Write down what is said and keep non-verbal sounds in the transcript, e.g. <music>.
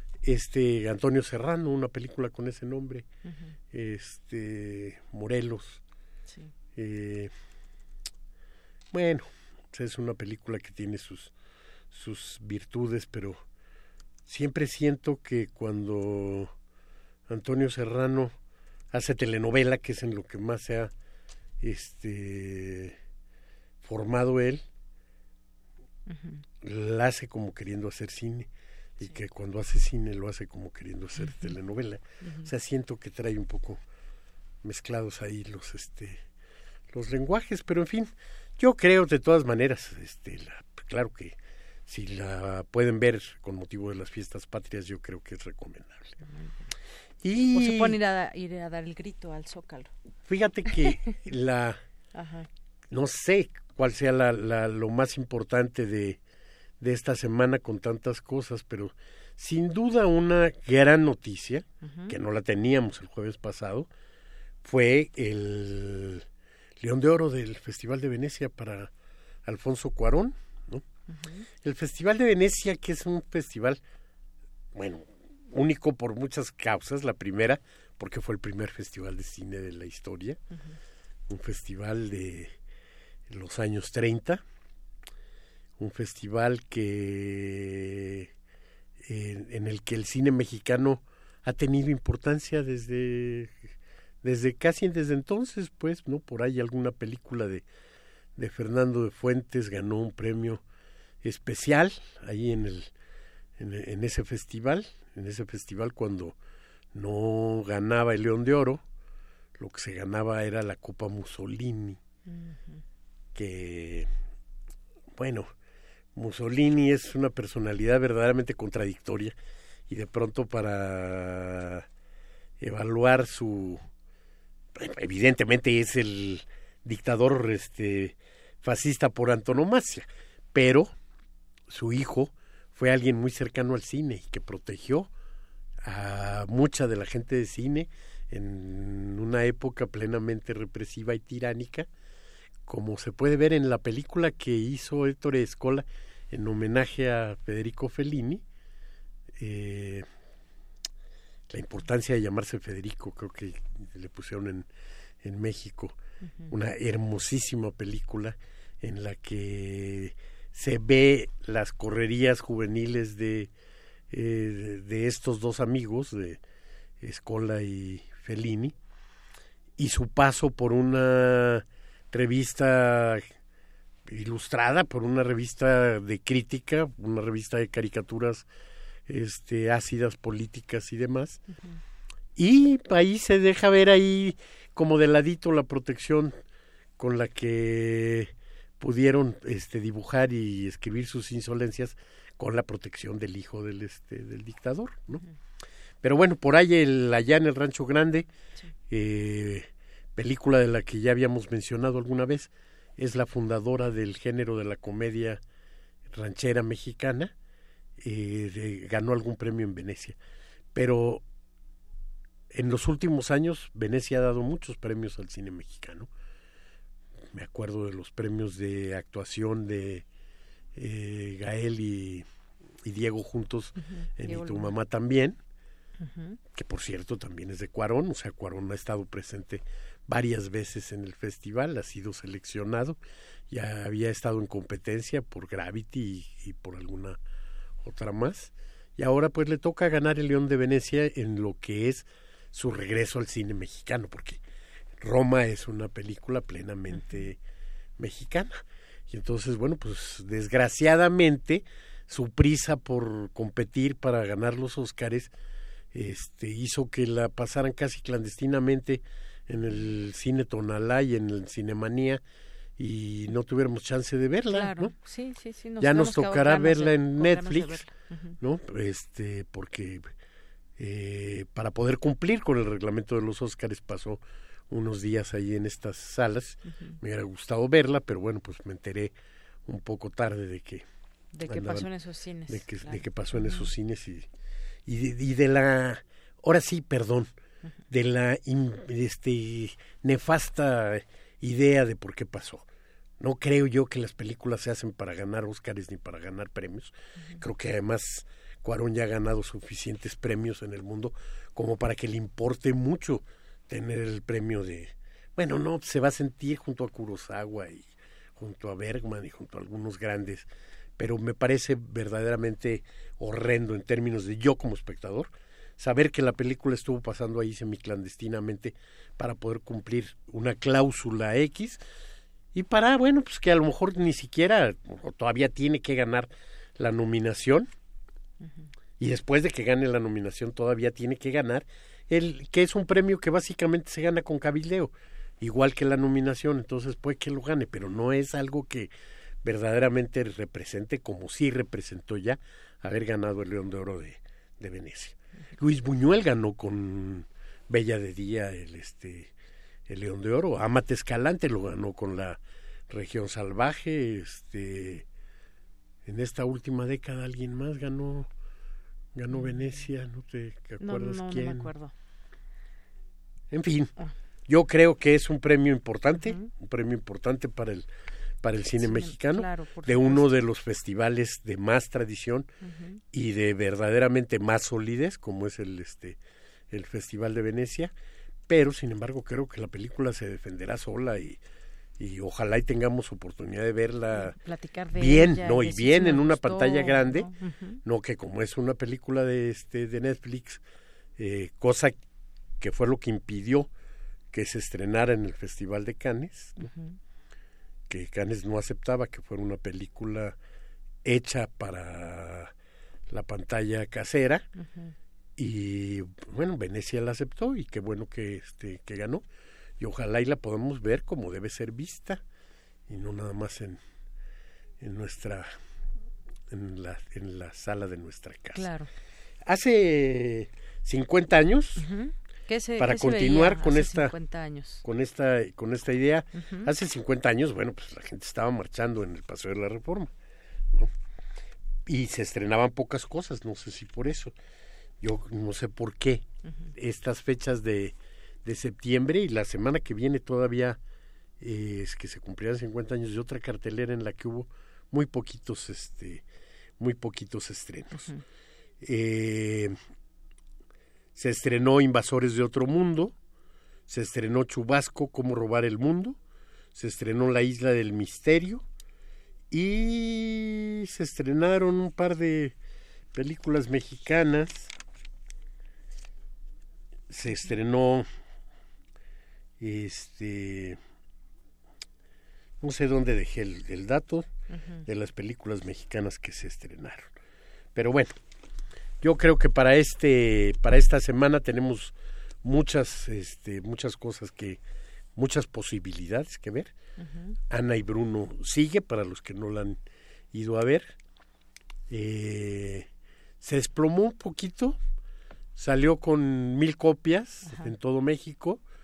este Antonio Serrano, una película con ese nombre, este Morelos. Eh, bueno, es una película que tiene sus sus virtudes, pero siempre siento que cuando Antonio Serrano hace telenovela, que es en lo que más se ha este formado él, la hace como queriendo hacer cine y que cuando hace cine lo hace como queriendo hacer telenovela. O sea, siento que trae un poco mezclados ahí los este los lenguajes, pero en fin, yo creo de todas maneras, este la, claro que si la pueden ver con motivo de las fiestas patrias, yo creo que es recomendable. Y... O se pueden ir a, ir a dar el grito al Zócalo. Fíjate que <laughs> la... No sé cuál sea la, la, lo más importante de, de esta semana con tantas cosas, pero sin duda una gran noticia, que no la teníamos el jueves pasado, fue el León de Oro del Festival de Venecia para Alfonso Cuarón. ¿no? El Festival de Venecia, que es un festival, bueno, único por muchas causas. La primera, porque fue el primer festival de cine de la historia, un festival de los años 30, un festival que en el que el cine mexicano ha tenido importancia desde desde casi desde entonces, pues, ¿no? Por ahí alguna película de, de Fernando de Fuentes ganó un premio especial ahí en el en, ese festival, en ese festival cuando no ganaba el León de Oro, lo que se ganaba era la Copa Mussolini, que bueno, Mussolini es una personalidad verdaderamente contradictoria y de pronto para evaluar su evidentemente es el dictador este fascista por antonomasia, pero su hijo fue alguien muy cercano al cine y que protegió a mucha de la gente de cine en una época plenamente represiva y tiránica, como se puede ver en la película que hizo Héctor Escola en homenaje a Federico Fellini. Eh, la importancia de llamarse Federico, creo que le pusieron en, en México, una hermosísima película en la que se ve las correrías juveniles de, eh, de estos dos amigos, de Escola y Fellini, y su paso por una revista ilustrada, por una revista de crítica, una revista de caricaturas este, ácidas políticas y demás. Y ahí se deja ver ahí como de ladito la protección con la que pudieron este, dibujar y escribir sus insolencias con la protección del hijo del, este, del dictador, ¿no? Pero bueno, por ahí el, allá en el Rancho Grande, eh, película de la que ya habíamos mencionado alguna vez, es la fundadora del género de la comedia ranchera mexicana, eh, ganó algún premio en Venecia. Pero en los últimos años Venecia ha dado muchos premios al cine mexicano. Me acuerdo de los premios de actuación de eh, Gael y, Diego juntos en Y tu mamá también, que por cierto también es de Cuarón, o sea, Cuarón ha estado presente varias veces en el festival, ha sido seleccionado, ya había estado en competencia por Gravity y por alguna otra más. Y ahora pues le toca ganar el León de Venecia en lo que es su regreso al cine mexicano, porque Roma es una película plenamente mexicana. Y entonces, bueno, pues desgraciadamente su prisa por competir para ganar los Óscares este, hizo que la pasaran casi clandestinamente en el cine Tonalá y en el Cinemanía y no tuviéramos chance de verla, ¿no? Sí, sí, sí, ya nos tocará verla en Netflix, ¿no? Este, porque eh, para poder cumplir con el reglamento de los Óscares pasó unos días ahí en estas salas. Me hubiera gustado verla, pero bueno, pues me enteré un poco tarde de que de que pasó en esos cines, de que, de que pasó en esos cines y y de, y de la ahora sí, perdón, de la este nefasta idea de por qué pasó. No creo yo que las películas se hacen para ganar Óscares ni para ganar premios. Creo que además Cuarón ya ha ganado suficientes premios en el mundo como para que le importe mucho tener el premio de... Bueno, no, se va a sentir junto a Kurosawa y junto a Bergman y junto a algunos grandes, pero me parece verdaderamente horrendo en términos de yo como espectador saber que la película estuvo pasando ahí semiclandestinamente para poder cumplir una cláusula X. Y para, bueno, pues que a lo mejor ni siquiera o todavía tiene que ganar la nominación. Y después de que gane la nominación todavía tiene que ganar el que es un premio que básicamente se gana con cabildeo igual que la nominación. Entonces puede que lo gane pero no es algo que verdaderamente represente como sí representó ya haber ganado el León de Oro de, de Venecia Luis Buñuel ganó con Bella de Día el este el León de Oro. Amate Escalante lo ganó con la Región Salvaje. Este en esta última década alguien más ganó ganó mm. Venecia, no te acuerdas no, quién. No me acuerdo. En fin, ah. yo creo que es un premio importante, un premio importante para el para el cine mexicano, de uno de los festivales de más tradición y de verdaderamente más solidez, como es el este el Festival de Venecia, pero sin embargo creo que la película se defenderá sola y, y ojalá y tengamos oportunidad de verla Platicar de bien, ella, no y bien en una gustó, pantalla grande, ¿no? Que como es una película de este de Netflix, eh, cosa que fue lo que impidió que se estrenara en el Festival de Cannes. Que Cannes no aceptaba que fuera una película hecha para la pantalla casera y bueno Venecia la aceptó y qué bueno que este que ganó y ojalá y la podamos ver como debe ser vista y no nada más en en nuestra en la en la sala de nuestra casa Claro. hace 50 años Ujú. ¿Qué se- para continuar con esta 50 años? con esta con esta idea hace 50 años bueno pues la gente estaba marchando en el paseo de la Reforma ¿no? y se estrenaban pocas cosas no sé si por eso. Yo no sé por qué estas fechas de, de septiembre y la semana que viene todavía eh, es que se cumplirán 50 años de otra cartelera en la que hubo muy poquitos este muy poquitos estrenos. Eh, se estrenó Invasores de Otro Mundo, se estrenó Chubasco, Cómo robar el mundo, se estrenó La Isla del Misterio y se estrenaron un par de películas mexicanas. Se estrenó este no sé dónde dejé el, el dato de las películas mexicanas que se estrenaron. Pero bueno, yo creo que para este para esta semana tenemos muchas este muchas cosas que muchas posibilidades que ver. Ana y Bruno sigue para los que no la han ido a ver. Eh, se desplomó un poquito, salió con mil copias en todo México